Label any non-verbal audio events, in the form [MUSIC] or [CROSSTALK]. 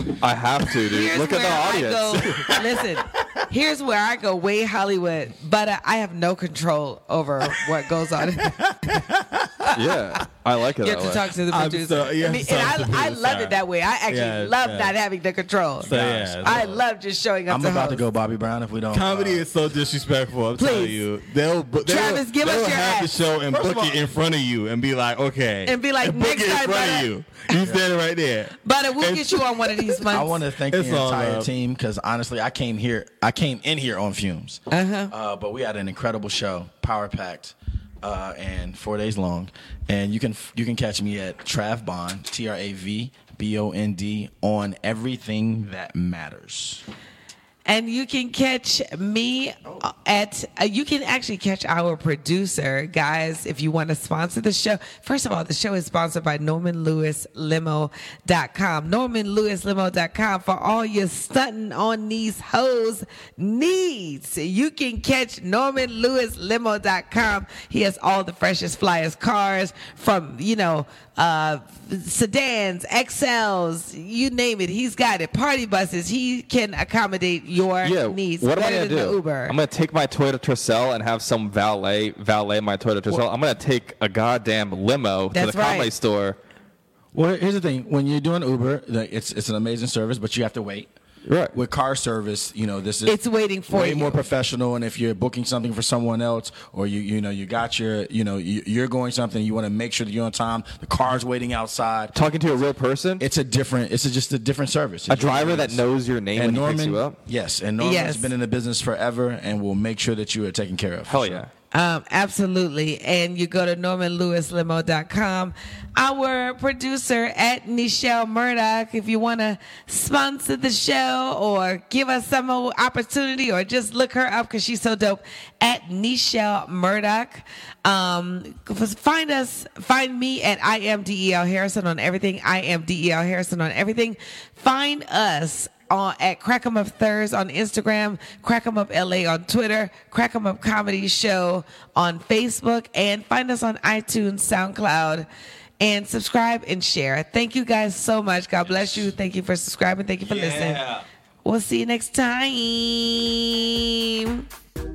I have to, here's where [LAUGHS] I [LAUGHS] go, listen, here's where I go way Hollywood, but uh, I have no control over what goes on. [LAUGHS] Yeah. I like you it that have to way. talk to the I'm producer. so- you I have mean, to and talk to the I, I producer. love it that way. I actually Yeah, love yeah. not having the control. So, yeah, I so- love just showing up I'm to about to host. go Bobby Brown if we don't. uh, comedy is so disrespectful. I'm telling Please. you, they'll bu- they'll, Travis, give us they'll your have ads. the show and First of book it all- in front of you and be like, okay, And be like, book next it in time, front of brother. you. You standing right there. But uh, we'll get you on one of [LAUGHS] these months. I want to thank It's the all entire love. team because honestly, I came here, I came in here on fumes. Uh-huh. Uh, but we had an incredible show, power packed, uh, and four days long. And you can you can catch me at Trav Bond, T R A V B O N D, on everything that matters. And you can catch me at, uh, you can actually catch our producer, guys, if you want to sponsor the show. First of all, the show is sponsored by NormanLewisLimo.com. NormanLewisLimo.com for all your stunting on these hoes needs. You can catch NormanLewisLimo.com. He has all the freshest, flyest cars from, you know, uh, sedans, XLs, you name it. He's got it. Party buses. He can accommodate your yeah, needs what am I better gonna than do? the Uber. I'm gonna take my Toyota Tercel and have some valet valet my Toyota Tercel. I'm gonna take a goddamn limo That's to the comedy right. store. Well, here's the thing: when you're doing Uber, like, it's it's an amazing service, but you have to wait. Right. With car service, you know this is It's waiting for way you. more professional. And if you're booking something for someone else, or you you know you got your you know you, you're going something, you want to make sure that you're on time. The car's waiting outside. Talking to a real person, It's a different. It's a, just a different service. a driver that knows your name when And he Norman, picks you up. yes, and Norman Yes. has been in the business forever, and will make sure that you are taken care of. Hell yeah. Um, absolutely. And you go to normanlewislimo.com. Our producer at Nichelle Murdoch, if you want to sponsor the show or give us some o- opportunity or just look her up because she's so dope at Nichelle Murdoch. Um, find us, find me at I am DEL Harrison on everything. I am DEL Harrison on everything. Find us on at Crack 'em Up Thurs on Instagram, Crack 'em Up LA on Twitter, Crack 'em Up Comedy Show on Facebook, and find us on iTunes, SoundCloud, and subscribe and share. Thank you guys so much. God bless you. Thank you for subscribing. Thank you for listening. We'll see you next time.